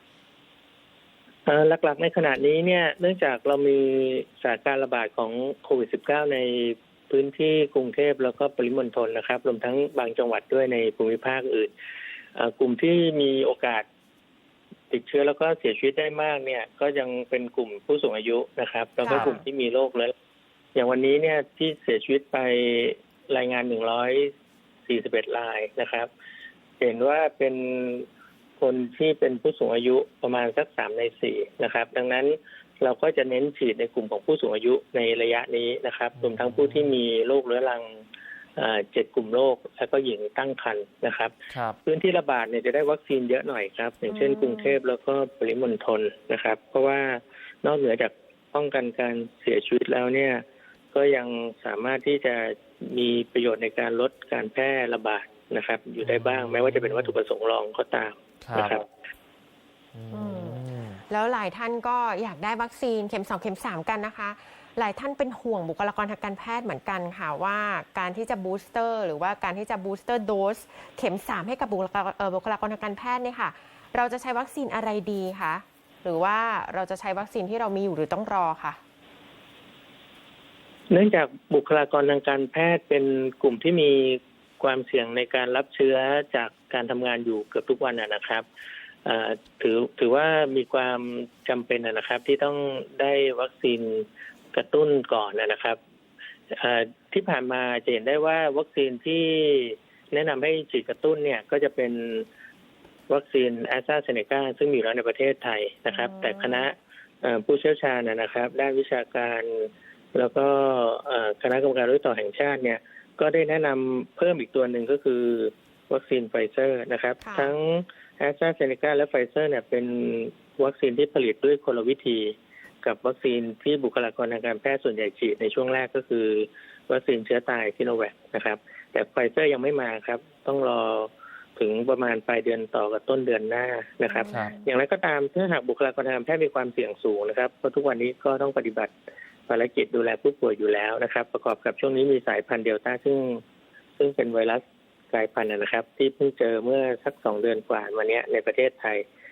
เอ่อหลักๆในขณะนี้เนี่ยเนื่องจากเรามีสถานการณ์ระบาดของโควิด -19 ในพื้นที่กรุงเทพแล้วก็ปริมณฑลนะครับรวมทั้งบางจังหวัดด้วยในภูมิภาคอื่นเอ่อกลุ่มที่มีโอกาสติดเชื้อแล้วก็เสียชีวิตได้มากเนี่ย ก็ยังเป็นกลุ่มผู้สูงอายุนะครับ แล้วก็ค่ะกลุ่มที่มีโรคแล้วอย่างวันนี้เนี่ยที่เสียชีวิตไปรายงาน141รายนะครับ เห็นว่าเป็นคนที่เป็นผู้สูงอายุประมาณสักสามในสี่นะครับ ดังนั้นเราก็จะเน้นฉีดในกลุ่มของผู้สูงอายุในระยะนี้นะครับรวมทั้งผู้ที่มีโรคเรื้อรังเอ่อเจ็ดกลุ่มโรคแล้วก็หญิงตั้งครรภ์นะครับครับพื้นที่ระบาดเนี่ยจะได้วัคซีนเยอะหน่อยครับ อย่างเช่นอืมกรุงเทพแล้วก็ปริมณฑลนะครับ เพราะว่านอกเหนือจากป้องกันการเสียชีวิตแล้วเนี่ย ก็ยังสามารถที่จะ มีประโยชน์ในการลดการแพร่ระบาดนะครับ อยู่ได้บ้างแม้ว่าจะเป็นวัตถุประสงค์รองก็ตามครันะบครับอืมแล้วหลายท่านก็อยากได้วัคซีนเข็ม2เข็ม3กันนะคะ หลายท่านเป็นห่วงบุคลากรทางการแพทย์เหมือนกันค่ะว่าการที่จะบูสเตอร์หรือว่าการที่จะบูสเตอร์โดสเข็ม3ให้กับบุคลากรเอ่อบุคลากรทางการแพทย์เนี่ยค่ะ เราจะใช้วัคซีนอะไรดีคะหรือว่าเราจะใช้วัคซีนที่เรามีอยู่หรือต้องรอคะ เนื่องจากบุคลากรทางการแพทย์เป็นกลุ่มที่มีความเสี่ยงในการรับเชื้อจากการทำงานอยู่เกือบทุกวันนะครับถือถือว่ามีความจำเป็นนะครับ ที่ต้องได้วัคซีนกระตุ้นก่อนนะครับที่ผ่านมาจะเห็นได้ว่าวัคซีนที่แนะนำให้ฉีดกระตุ้นเนี่ยก็จะเป็นวัคซีนแอสตราเซเนกาซึ่งมีอยู่แล้วในประเทศไทยนะครับ แต่คณะผู้เชี่ยวชาญนะครับ ด้านวิชาการ แล้วก็เอ่อคณะกรรมการโรคติดต่อแห่งชาติเนี่ยก็ได้แนะนำเพิ่มอีกตัวหนึ่งก็คือวัคซีนไฟเซอร์นะครับค่ะทั้งแอสตราเซเนกาและไฟเซอร์เนี่ยเป็นวัคซีนที่ผลิตด้วยคนละวิธี กับวัคซีนที่บุคลากรทางการแพทย์ส่วนใหญ่ฉีดในช่วงแรกก็คือ วัคซีนเชื้อตายซิโนแวคนะครับ แต่ไฟเซอร์ยังไม่มาครับ ต้องรอถึงประมาณปลายเดือนต่อกับต้นเดือนหน้านะครับครับอย่างไรก็ตามถ้าหากบุคลากรทางการแพทย์มีความเสี่ยงสูงนะครับเพราะทุกวันนี้ก็ต้องปฏิบัติ ภารกิจดูแลผู้ป่วยอยู่แล้วนะครับ ประกอบกับช่วงนี้มีสายพันธุ์เดลต้าซึ่ง ซึ่งเป็นไวรัสกลายพันธุ์นะครับ ที่เพิ่งเจอเมื่อสักสองเดือนกว่ามาเนี้ยในประเทศไทย